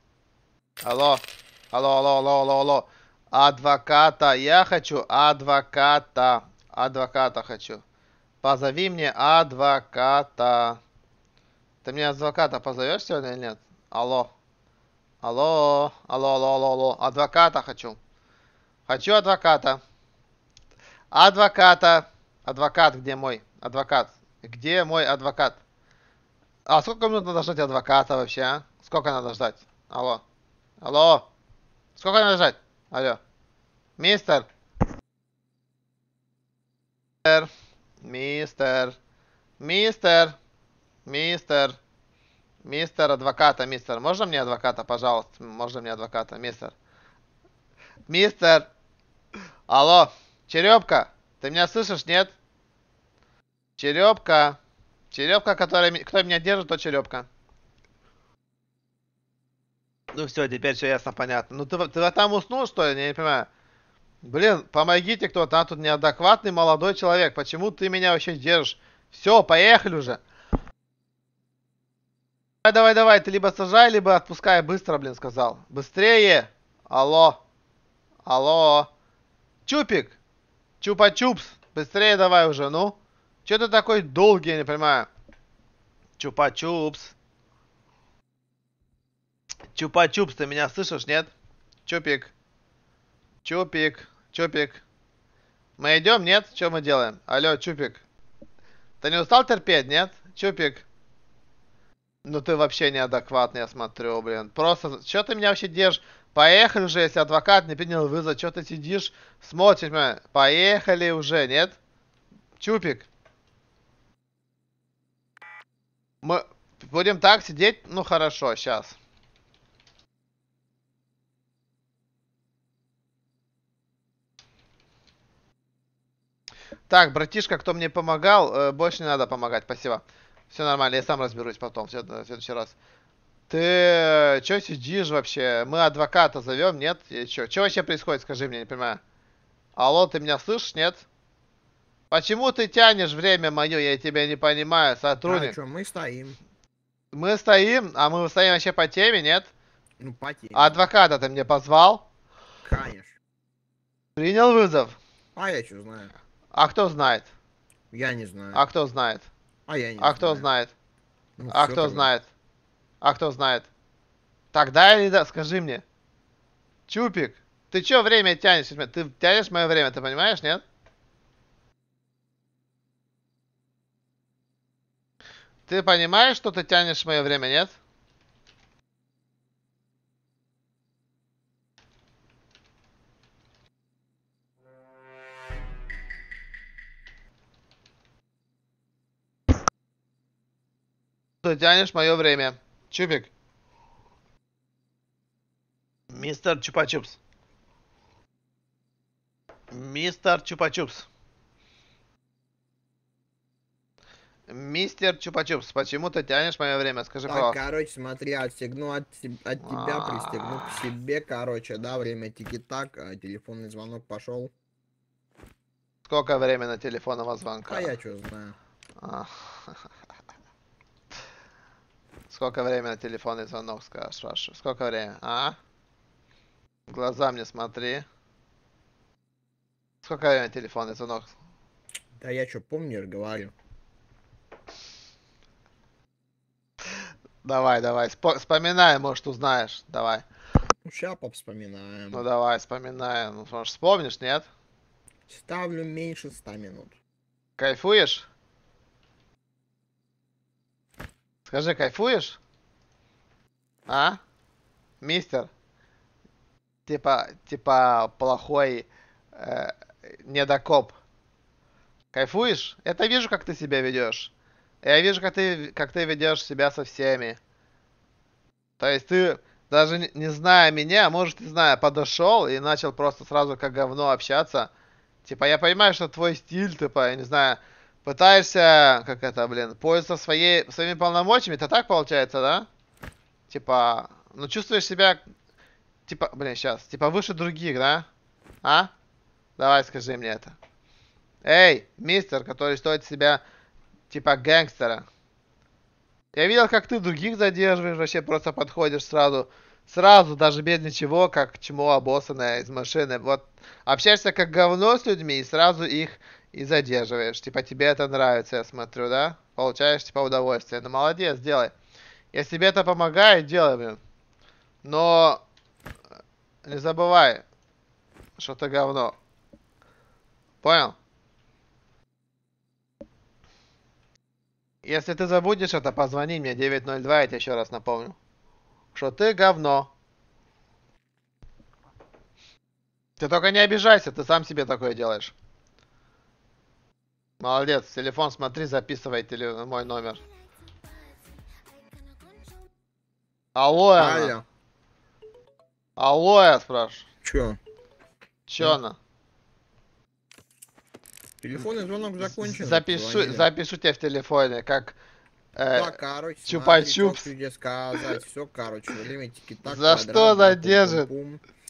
Алло. Алло, алло, алло, алло, алло. Адвоката. Я хочу адвоката. Адвоката хочу. Позови мне адвоката. Ты мне адвоката позовешь сегодня или нет? Алло. Алло. Алло, алло, алло, алло. Адвоката хочу. Хочу адвоката. Адвоката. Адвокат, где мой? Адвокат. Где мой адвокат? А сколько минут надо ждать адвоката вообще, а? Сколько надо ждать? Алло. Алло. Сколько надо ждать? Алло. Мистер. Мистер. Мистер. Мистер. Мистер. Мистер адвоката, мистер. Можно мне адвоката, пожалуйста? Можно мне адвоката, мистер? Мистер. Алло. Черепка. Ты меня слышишь, нет? Черепка. Черепка, которая... Кто меня держит, то черепка. Ну все, теперь все ясно, понятно. Ну ты, ты там уснул, что ли? Я не понимаю. Блин, помогите кто-то, а тут неадекватный молодой человек. Почему ты меня вообще держишь? Все, поехали уже. Давай, давай, давай, ты либо сажай, либо отпускай. Быстро, блин, сказал. Быстрее. Алло. Алло. Чупик. Чупа-чупс. Быстрее давай уже, ну. Че ты такой долгий, я не понимаю. Чупа-чупс. Чупа-чупс, ты меня слышишь, нет? Чупик. Чупик. Чупик. Мы идем, нет? Что мы делаем? Алло, Чупик. Ты не устал терпеть, нет? Чупик. Ну ты вообще неадекватный, я смотрю, блин. Просто, что ты меня вообще держишь? Поехали уже, если адвокат не принял вызов, что ты сидишь, смотришь меня? Поехали уже, нет? Чупик. Мы будем так сидеть? Ну хорошо, сейчас. Так, братишка, кто мне помогал, э, больше не надо помогать, спасибо. Все нормально, я сам разберусь потом, в след- в следующий раз. Ты что сидишь вообще? Мы адвоката зовем, нет? Что вообще происходит, скажи мне, не понимаю. Алло, ты меня слышишь, нет? Почему ты тянешь время мое, я тебя не понимаю, А сотрудник. что, мы стоим. Мы стоим, а мы стоим вообще по теме, нет? Ну, потеем. А адвоката ты мне позвал? Конечно. Принял вызов? А я что знаю? А кто знает? Я не знаю. А кто знает? А я не А знаю. кто знает? Ну, А кто тогда. знает? А кто знает? Так, да или да? Скажи мне. Чупик, ты чё время тянешь? Ты тянешь мое время, ты понимаешь, нет? Ты понимаешь, что ты тянешь мое время, нет? Ты тянешь мое время. Чупик. Мистер Чупа-Чупс. Мистер Чупа-Чупс. Мистер Чупа-Чупс, почему ты тянешь мое время? Скажи, Так, пожалуйста. короче, смотри, отстегну от, от тебя, пристегну к себе, короче, да, время тики-так, а телефонный звонок пошел. Сколько времени телефонного звонка? А я что знаю. Сколько времени телефонный звонок, скажешь, спрашиваю. Сколько времени, а? В глаза мне смотри. Сколько времени телефонный звонок? Да я что, помнишь, говорю. Давай, давай, спо- вспоминай, может, узнаешь. Давай. Ну, ща повспоминаем. Ну давай, вспоминай. Ну, может, вспомнишь, нет? Ставлю меньше 100 минут. Кайфуешь? Скажи, кайфуешь? А? Мистер? Типа, типа плохой э, недокоп. Кайфуешь? Это вижу, как ты себя ведешь. Я вижу, как ты, как ты ведешь себя со всеми. То есть ты, даже не, не зная меня, может, не зная, подошел и начал просто сразу как говно общаться. Типа, я понимаю, что твой стиль, типа, я не знаю, пытаешься, как это, блин, пользоваться своей, своими полномочиями, это так получается, да? Типа, ну чувствуешь себя, типа, блин, сейчас, типа выше других, да? А? Давай скажи мне это. Эй, мистер, который стоит себя, типа, гэнгстера. Я видел, как ты других задерживаешь, вообще просто подходишь сразу, сразу, даже без ничего, как чмо обоссанное из машины. Вот, общаешься как говно с людьми и сразу их и задерживаешь. Типа, тебе это нравится, я смотрю, да? Получаешь, типа, удовольствие. Ну, молодец, делай. Если тебе это помогает, делай, блин. Но не забывай, что ты говно. Понял? Если ты забудешь это, позвони мне 902, я тебе еще раз напомню. Что ты говно. Ты только не обижайся, ты сам себе такое делаешь. Молодец, телефон смотри, записывай теле... мой номер. Алло. Алло, Алло, я спрашиваю. чё? Чё она? Телефонный звонок закончен. Запишу, звонили. запишу тебя в телефоне, как... э, Так, короче, чупа-чупс. Все, короче, время тики-так. За что да, задержит? пум-пум-пум. А,